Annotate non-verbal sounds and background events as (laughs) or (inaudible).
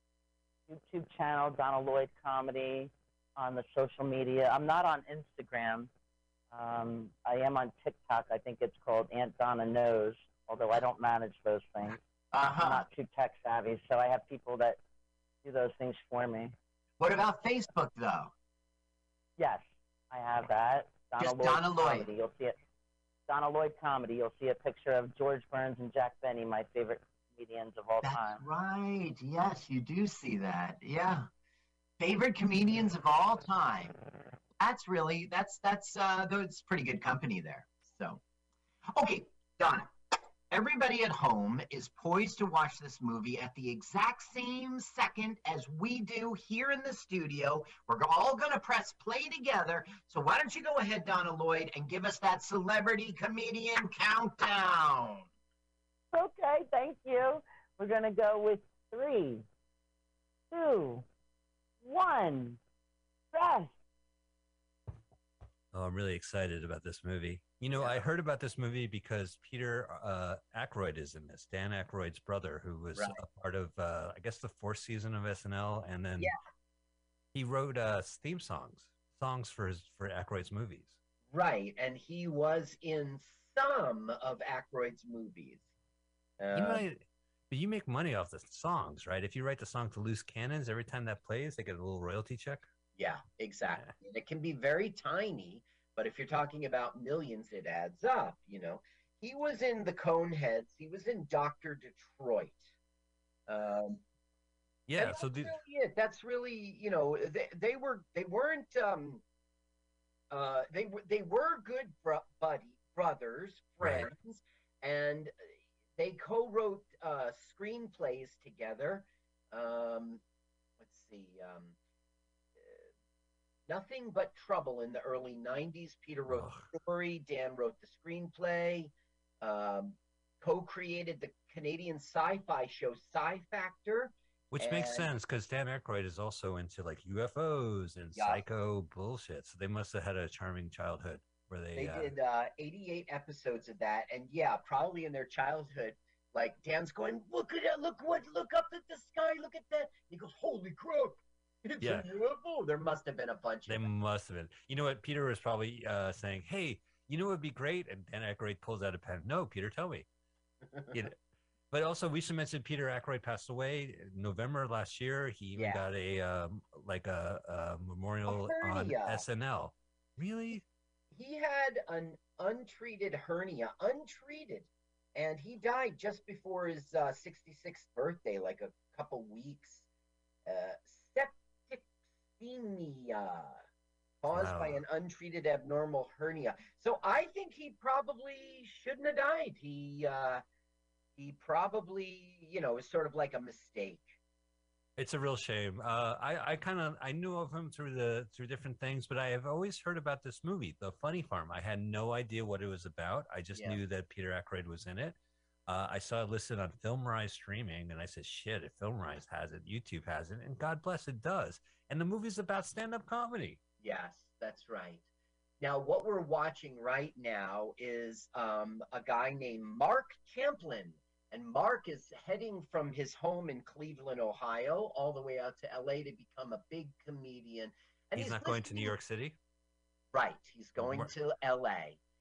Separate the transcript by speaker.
Speaker 1: YouTube channel, Donna Lloyd Comedy, on the social media. I'm not on Instagram. Um, I am on TikTok. I think it's called Aunt Donna Knows, although I don't manage those things.
Speaker 2: Uh
Speaker 1: I'm not too tech savvy, so I have people that do those things for me.
Speaker 2: What about Facebook, though?
Speaker 1: Yes, I have that. Donna
Speaker 2: Just
Speaker 1: Lloyd
Speaker 2: Donna Lloyd.
Speaker 1: Comedy. You'll see it. Donna Lloyd Comedy. You'll see a picture of George Burns and Jack Benny, my favorite comedians of all
Speaker 2: That's
Speaker 1: time.
Speaker 2: right. Yes, you do see that. Yeah. Favorite comedians of all time. That's really that's that's uh that's pretty good company there. So okay, Donna. Everybody at home is poised to watch this movie at the exact same second as we do here in the studio. We're all going to press play together. So why don't you go ahead, Donna Lloyd, and give us that celebrity comedian countdown?
Speaker 1: Okay, thank you. We're going to go with three, two, one. Press.
Speaker 3: Oh, I'm really excited about this movie. You know, I heard about this movie because Peter uh, Aykroyd is in this. Dan Aykroyd's brother, who was
Speaker 2: Right.
Speaker 3: a part of, uh, I guess, the fourth season of SNL, and then
Speaker 2: Yeah.
Speaker 3: he wrote uh, theme songs, songs for his for Aykroyd's movies.
Speaker 2: Right, and he was in some of Aykroyd's movies.
Speaker 3: you
Speaker 2: Uh,
Speaker 3: might, but you make money off the songs, right? If you write the song to Loose Cannons, every time that plays, they get a little royalty check.
Speaker 2: yeah, exactly. And it can be very tiny, but if you're talking about millions, it adds up. You know, he was in the Coneheads. He was in Doctor Detroit. Um,
Speaker 3: Yeah.
Speaker 2: and
Speaker 3: So
Speaker 2: that's
Speaker 3: the,
Speaker 2: really it. That's really you know they, they were they weren't um uh they were they were good bro- buddy brothers
Speaker 3: Right.
Speaker 2: friends and they co-wrote uh screenplays together um let's see um nothing but trouble in the early 90s. Peter wrote
Speaker 3: Ugh.
Speaker 2: the story, Dan wrote the screenplay, um, co created the Canadian sci fi show Psi Factor.
Speaker 3: Which makes sense because Dan Aykroyd is also into like UFOs and
Speaker 2: Yeah.
Speaker 3: psycho bullshit. So they must have had a charming childhood where they.
Speaker 2: They
Speaker 3: uh,
Speaker 2: did uh, 88 episodes of that. And yeah, probably in their childhood, like Dan's going, look at it, look what, look up at the sky, look at that. He goes, holy crap, it's
Speaker 3: Yeah.
Speaker 2: a. There must have been a bunch
Speaker 3: They
Speaker 2: of them.
Speaker 3: must have been. You know what? Peter was probably uh, saying, "Hey, you know what would be great?" And Dan Aykroyd pulls out a pen. No, Peter, tell me. (laughs) You know, but also, we should mention Peter Aykroyd passed away in November last year. He even
Speaker 2: Yeah.
Speaker 3: got a um, like a, a memorial on. SNL. Really?
Speaker 2: he had an untreated hernia, untreated, and he died just before his uh, 66th birthday, like a couple weeks. Uh, septicemia, caused by an untreated abnormal hernia. So I think he probably shouldn't have died. He uh, he probably, you know, is sort of like a mistake.
Speaker 3: It's a real shame. Uh, I, I kind of I knew of him through the through different things, but I have always heard about this movie, The Funny Farm. I had no idea what it was about. I just
Speaker 2: Yeah.
Speaker 3: knew that Peter Aykroyd was in it. Uh, I saw it listed on FilmRise streaming, and I said, "Shit, if FilmRise has it, YouTube has it, and God bless it does." And the movie's about stand-up comedy.
Speaker 2: Yes, that's right. Now, what we're watching right now is um, a guy named Mark Champlin. And Mark is heading from his home in Cleveland, Ohio, all the way out to LA to become a big comedian. And
Speaker 3: he's, not going to New York City.
Speaker 2: Right. He's going to LA.